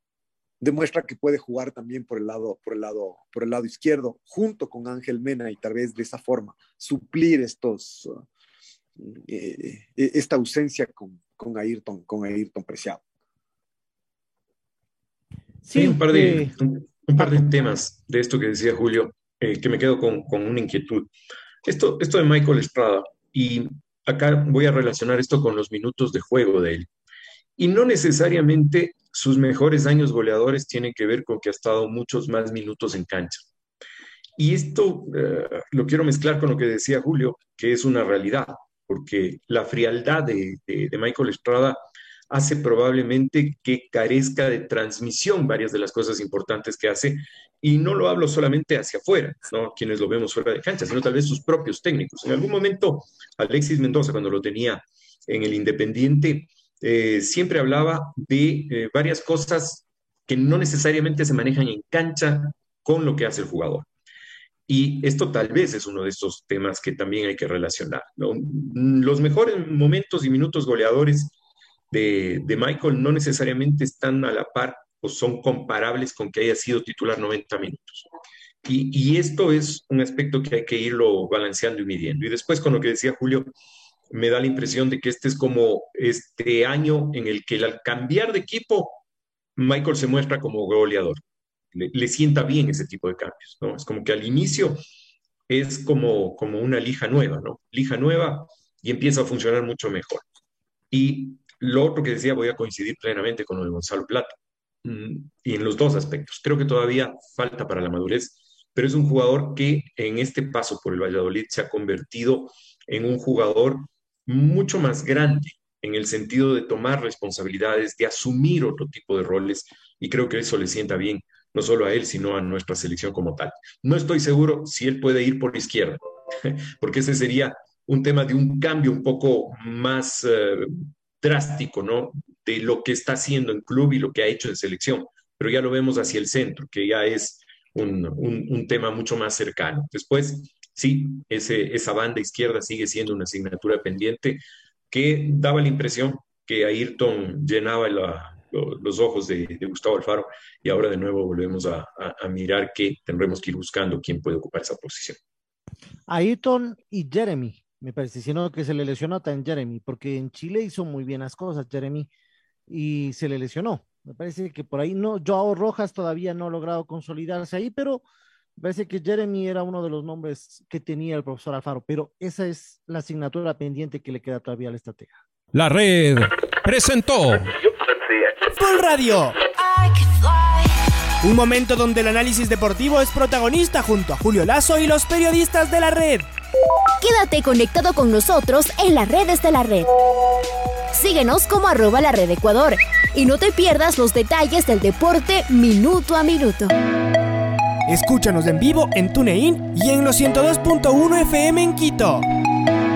demuestra que puede jugar también por el lado, por el lado, por el lado izquierdo, junto con Ángel Mena, y tal vez de esa forma suplir estos, uh, esta ausencia con, con Ayrton, con Ayrton Preciado. Sí, un par de, un, par de temas de esto que decía Julio, eh, que me quedo con, con, una inquietud. Esto, esto de Michael Estrada, y acá voy a relacionar esto con los minutos de juego de él. Y no necesariamente sus mejores años goleadores tienen que ver con que ha estado muchos más minutos en cancha. Y esto eh, lo quiero mezclar con lo que decía Julio, que es una realidad, porque la frialdad de, de, Michael Estrada hace probablemente que carezca de transmisión varias de las cosas importantes que hace. Y no lo hablo solamente hacia afuera, ¿no? quienes lo vemos fuera de cancha, sino tal vez sus propios técnicos. En algún momento, Alexis Mendoza, cuando lo tenía en el Independiente, eh, siempre hablaba de eh, varias cosas que no necesariamente se manejan en cancha con lo que hace el jugador. Y esto tal vez es uno de estos temas que también hay que relacionar. Los mejores momentos y minutos goleadores de, Michael no necesariamente están a la par o son comparables con que haya sido titular 90 minutos. Y, esto es un aspecto que hay que irlo balanceando y midiendo. Y después con lo que decía Julio, me da la impresión de que este es como este año en el que al cambiar de equipo, Michael se muestra como goleador. Le, sienta bien ese tipo de cambios, ¿no? Es como que al inicio es como, como una lija nueva, ¿no? Lija nueva y empieza a funcionar mucho mejor. Y lo otro que decía, voy a coincidir plenamente con lo de Gonzalo Plata. Mm, y en los dos aspectos. Creo que todavía falta para la madurez, pero es un jugador que en este paso por el Valladolid se ha convertido en un jugador mucho más grande en el sentido de tomar responsabilidades, de asumir otro tipo de roles, y creo que eso le sienta bien, no solo a él, sino a nuestra selección como tal. No estoy seguro si él puede ir por izquierda, porque ese sería un tema de un cambio un poco más eh, drástico, ¿no? De lo que está haciendo en club y lo que ha hecho en selección, pero ya lo vemos hacia el centro, que ya es un, un tema mucho más cercano. Después, sí, ese, esa banda izquierda sigue siendo una asignatura pendiente que daba la impresión que Ayrton llenaba los ojos de, Gustavo Alfaro y ahora de nuevo volvemos a, mirar que tendremos que ir buscando quién puede ocupar esa posición. Ayrton y Jeremy, me parece, sino que se le lesionó en Jeremy, porque en Chile hizo muy bien las cosas Jeremy y se le lesionó. Me parece que por ahí no, Joao Rojas todavía no ha logrado consolidarse ahí, pero parece que Jeremy era uno de los nombres que tenía el profesor Alfaro, pero esa es la asignatura pendiente que le queda todavía al estratega. La red presentó Full Radio. Un momento donde el análisis deportivo es protagonista junto a Julio Lazo y los periodistas de la red. Quédate conectado con nosotros en las redes de la red. Síguenos como arroba la red Ecuador y no te pierdas los detalles del deporte minuto a minuto. Escúchanos en vivo en TuneIn y en los 102.1 FM en Quito.